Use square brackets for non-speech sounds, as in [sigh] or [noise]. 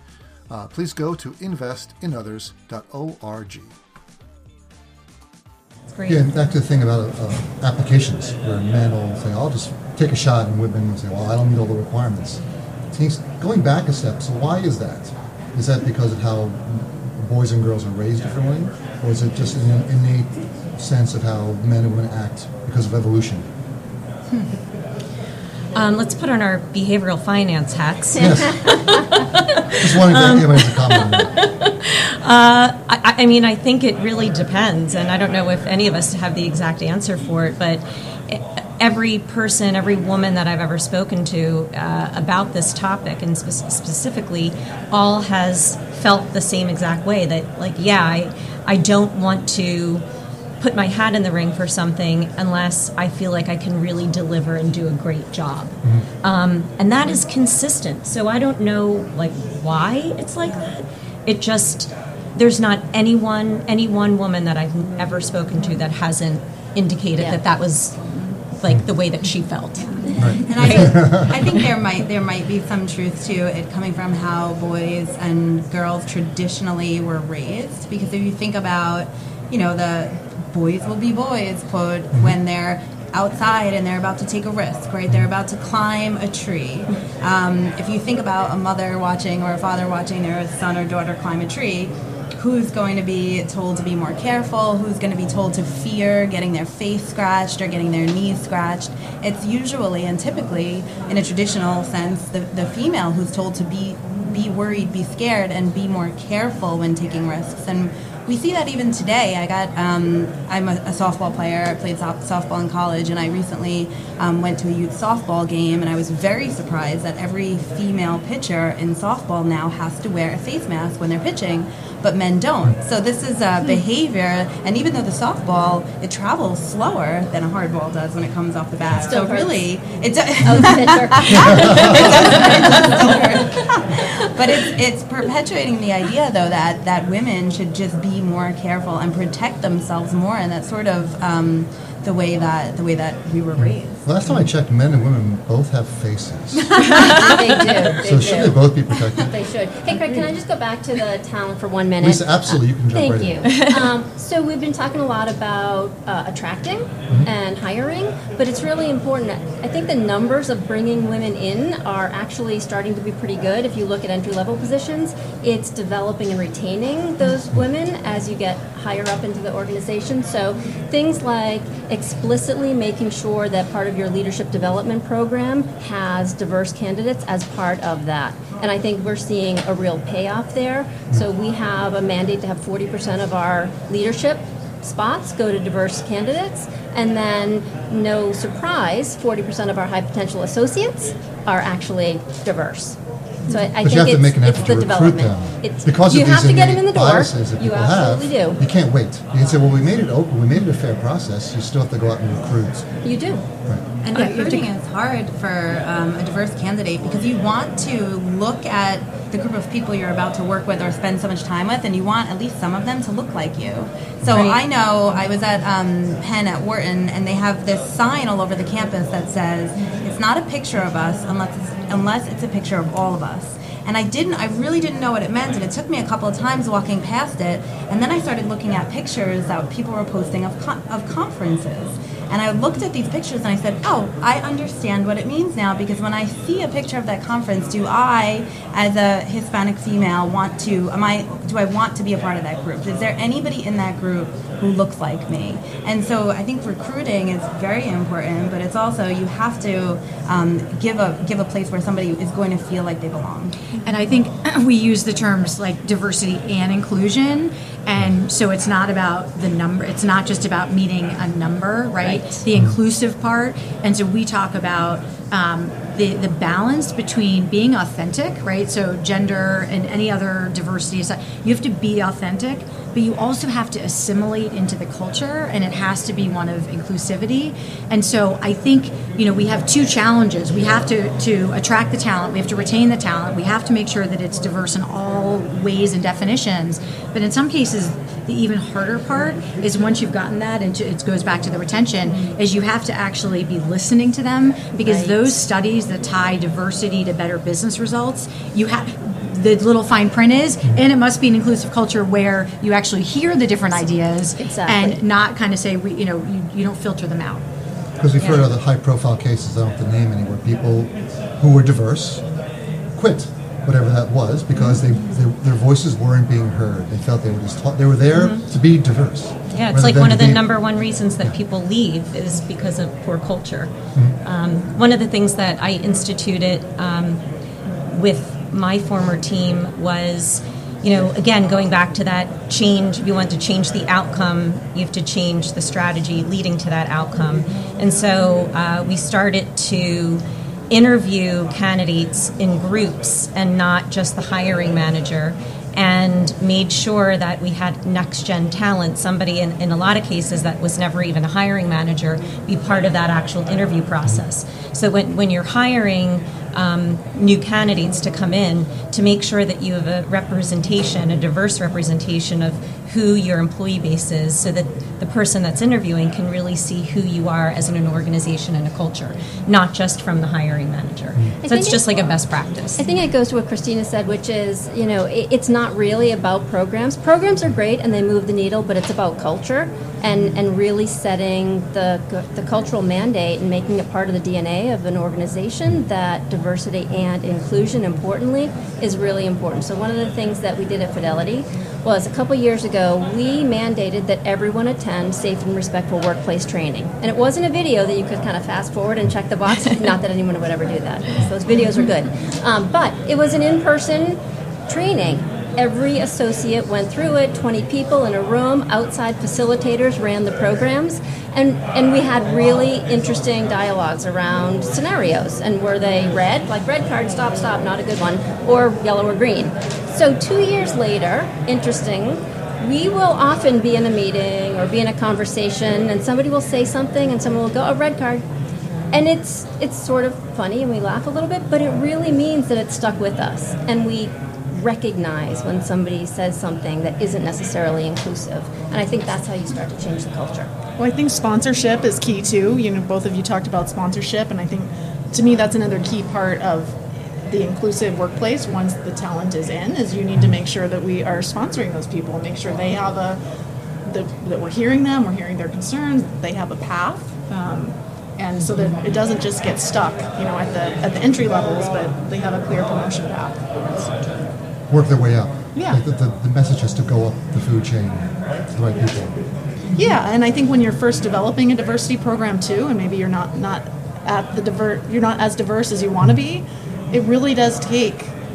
Uh, please go to investinothers.org. Great. Yeah, back to the thing about uh, applications, where men will say, I'll just take a shot, and women will say, well, I don't meet all the requirements. See, going back a step, so why is that? Is that because of how boys and girls are raised differently? Or is it just an innate sense of how men and women act because of evolution? Um, let's put on our behavioral finance hats. Yes. [laughs] just if anyone has a comment on that. [laughs] I, I mean, I think it really depends, and I don't know if any of us have the exact answer for it, but every person, every woman that I've ever spoken to uh, about this topic, and spe- specifically, all has felt the same exact way that, like, yeah, I, I don't want to put my hat in the ring for something unless I feel like I can really deliver and do a great job. Um, and that is consistent. So I don't know, like, why it's like that. It just there's not anyone, any one woman that I've ever spoken to that hasn't indicated Yeah. that that was like the way that she felt. And I, think- [laughs] I think there might there might be some truth to it coming from how boys and girls traditionally were raised. Because if you think about, you know, the boys will be boys quote when they're outside and they're about to take a risk, right? They're about to climb a tree. Um, if you think about a mother watching or a father watching their son or daughter climb a tree, who's going to be told to be more careful, who's going to be told to fear getting their face scratched or getting their knees scratched. It's usually and typically, in a traditional sense, the, the female who's told to be be worried, be scared, and be more careful when taking risks. And we see that even today. I got um, I'm a, a softball player. I played soft, softball in college, and I recently um, went to a youth softball game, and I was very surprised that every female pitcher in softball now has to wear a face mask when they're pitching, but men don't. So this is a behavior, and even though the softball it travels slower than a hardball does when it comes off the bat. So hurts. really, it does. Oh, the pitcher. But it's it's perpetuating the idea though that that women should just be more careful and protect themselves more and that's sort of um, the way that the way that we were raised Last time I checked, men and women both have faces. [laughs] they do. They So do. should they both be protected? They should. Hey, Craig, can I just go back to the talent for one minute? Lisa, absolutely, you can jump Thank right you. um, so we've been talking a lot about uh, attracting Mm-hmm. and hiring, but it's really important. I think the numbers of bringing women in are actually starting to be pretty good. If you look at entry level positions, it's developing and retaining those Mm-hmm. women as you get higher up into the organization. So things like explicitly making sure that part of your leadership development program has diverse candidates as part of that. And I think we're seeing a real payoff there. So we have a mandate to have 40% of our leadership spots go to diverse candidates. And then, no surprise, 40% of our high potential associates are actually diverse. So I, I But think you have to it's, make an it's effort the to recruit development. them. It's, because you of have to get them in the door. that You absolutely have. do. You can't wait. You can say, well, we made it open, we made it a fair process. You still have to go out and recruit. You do. Right. And Okay, you have to- recruiting is hard for um, a diverse candidate because you want to look at the group of people you're about to work with or spend so much time with, and you want at least some of them to look like you. So Right. I know I was at um, Penn at Wharton, and they have this sign all over the campus that says, "It's not a picture of us unless it's, unless it's a picture of all of us." And I didn't, I really didn't know what it meant, and it took me a couple of times walking past it, and then I started looking at pictures that people were posting of con- of conferences. And I looked at these pictures and I said, oh, I understand what it means now because when I see a picture of that conference, do I, as a Hispanic female, want to, am I, do I want to be a part of that group? Is there anybody in that group who looks like me? And so I think recruiting is very important, but it's also, you have to um, give, a, give a place where somebody is going to feel like they belong. And I think [clears throat] we use the terms like diversity and inclusion. And so it's not about the number, it's not just about meeting a number, right? The inclusive part. And so we talk about um, the, the balance between being authentic, right? So gender and any other diversity, you have to be authentic, but you also have to assimilate into the culture and it has to be one of inclusivity. And so I think, you know, we have two challenges. We have to, to attract the talent, we have to retain the talent, we have to make sure that it's diverse in all ways and definitions. But in some cases, the even harder part is once you've gotten that, and it goes back to the retention, is you have to actually be listening to them because Right. those studies that tie diversity to better business results, you have the little fine print is, and it must be an inclusive culture where you actually hear the different ideas Exactly. and not kind of say, we, you know, you, you don't filter them out. Because we've heard of the high-profile cases, I don't have to name any, where people who were diverse quit, whatever that was, because they, they their voices weren't being heard. They felt they were just taught, they were there to be diverse. Mm-hmm. Yeah, it's like one of the be- number one reasons that people leave is because of poor culture. Mm-hmm. Um, one of the things that I instituted um, with my former team was, you know, again, going back to that change, if you want to change the outcome, you have to change the strategy leading to that outcome. And so uh, we started to interview candidates in groups and not just the hiring manager and made sure that we had next gen talent, somebody in, in a lot of cases that was never even a hiring manager, be part of that actual interview process. So when, when you're hiring um, new candidates to come in, to make sure that you have a representation, a diverse representation of who your employee base is, so that the person that's interviewing can really see who you are as an organization and a culture, not just from the hiring manager. Mm. I So think it's it- just like a best practice. I think it goes to what Christina said, which is, you know, it, it's not really about programs. Programs are great and they move the needle, but it's about culture and, and really setting the, the cultural mandate and making it part of the DNA of an organization that diversity and inclusion, importantly, is really important. So, one of the things that we did at Fidelity was a couple years ago, we mandated that everyone attend safe and respectful workplace training. And it wasn't a video that you could kind of fast forward and check the box, [laughs] not that anyone would ever do that. Those videos are good. Um, but it was an in person training. Every associate went through it, 20 people in a room, outside facilitators ran the programs, and, and we had really interesting dialogues around scenarios. And were they red, like red card, stop, stop, not a good one, or yellow or green? So two years later, interesting, we will often be in a meeting or be in a conversation, and somebody will say something, and someone will go, a red card. And it's it's sort of funny, and we laugh a little bit, but it really means that it's stuck with us, and we recognize when somebody says something that isn't necessarily inclusive. And I think that's how you start to change the culture. Well, I think sponsorship is key too. You know, both of you talked about sponsorship, and I think to me that's another key part of the inclusive workplace. Once the talent is in, is you need to make sure that we are sponsoring those people make sure they have a the, that we're hearing them, we're hearing their concerns, they have a path, um, and so that it doesn't just get stuck, you know, at the at the entry levels, but they have a clear promotion path. Work their way up. Yeah. Like the, the, the message has to go up the food chain to the right people. Yeah, and I think when you're first developing a diversity program too, and maybe you're not not at the diver, you're not as diverse as you want to be, it really does take